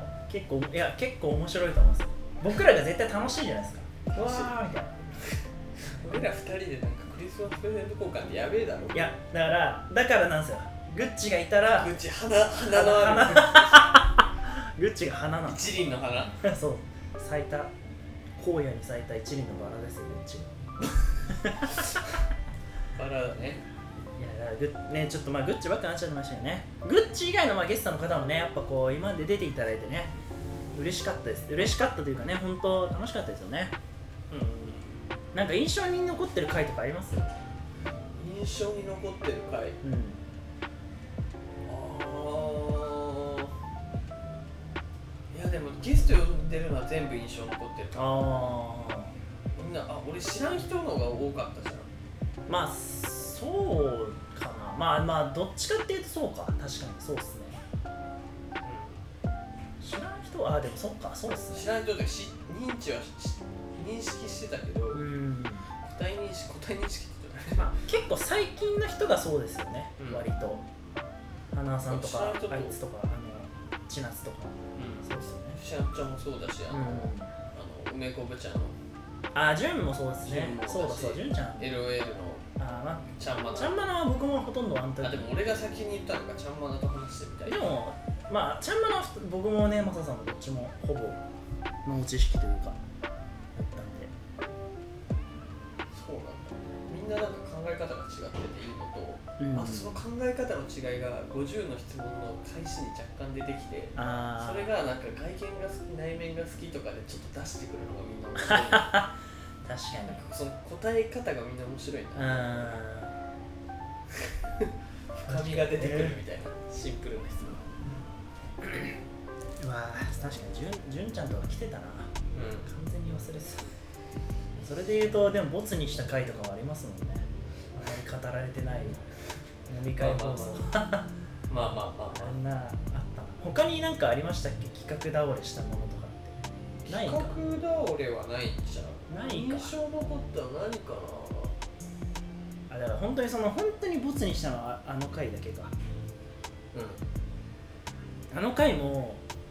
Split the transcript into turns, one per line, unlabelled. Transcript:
結構いや結構面白いと思うんですよ僕らが絶対楽しいじゃないですかうわーみたいな
俺ら2人でなんかクリスマスプレゼント交換ってやべえだろ
いやだからだからなんですよグッチがいたら
グッチ花花のある
グッチが花なんです
一輪の花
そう咲いた荒野に咲いた一輪のバラですよグッチが
バラだね
いやだからグッねちょっとまあグッチばっかになっちゃってましたよねグッチ以外のまあゲストの方もねやっぱこう今まで出ていただいてね嬉しかったです嬉しかったというかね本当楽しかったですよねうんなんか印象に残ってる回とかあります
印象に残ってる回
うん
ああいやでもゲスト呼んでるのは全部印象残ってる
ああ
みんなあ俺知らん人の方が多かったじゃん
まあそうかなまあまあどっちかっていうとそうか確かにそうっすね知らん人はあでもそっかそうっすね
知らん人でし認知はし認識してたけど
うん
個体認識個体認識って言って
まあ結構最近の人がそうですよね、
うん
割と花輪さんと
知ら
か
ん人と
あいつとかあの千夏とかそうですよね
シャンちゃんもそうだしあ
う
の、
ん
あの梅昆布ちゃんの
あジュンもそうですね
ジュンもだし
そうだそうだジュンちゃん
LOL の
あま
ちゃんま
あちゃん
な
まなは僕もほとんどワンタ
あでも俺が先に言ったのかちゃんまなと話してみたい
でもまあちゃんまなは僕もねマサさんもどっちもほぼ脳知識というかだったんで
そうなんだみんななんか考え方が違ってていいのと、
うん
あとその考え方の違いが50の質問の開始に若干出てきて
あ
それ
ー
がなんか外見が好き内面が好きとかでちょっと出してくるのがみんな 面白いなんか
確かに
その答え方がみんな面白いな
う
深みが出てくるみたいなシンプルな質問
んうわー確かにジュンジュンちゃんとか来てたな
う
完全に忘れてたそれで言うとでもボツにした回とかはありますもんねあまり語られてない飲み会放送
んまあまあまあ
あんなあったな他になんかありましたっけ企画倒れしたものとかってないか
企画倒れはないんじゃん
ないか
印象残ったの何かな
あだから本当にその本当にボツにしたのはああの回だけか
うん
あの回も、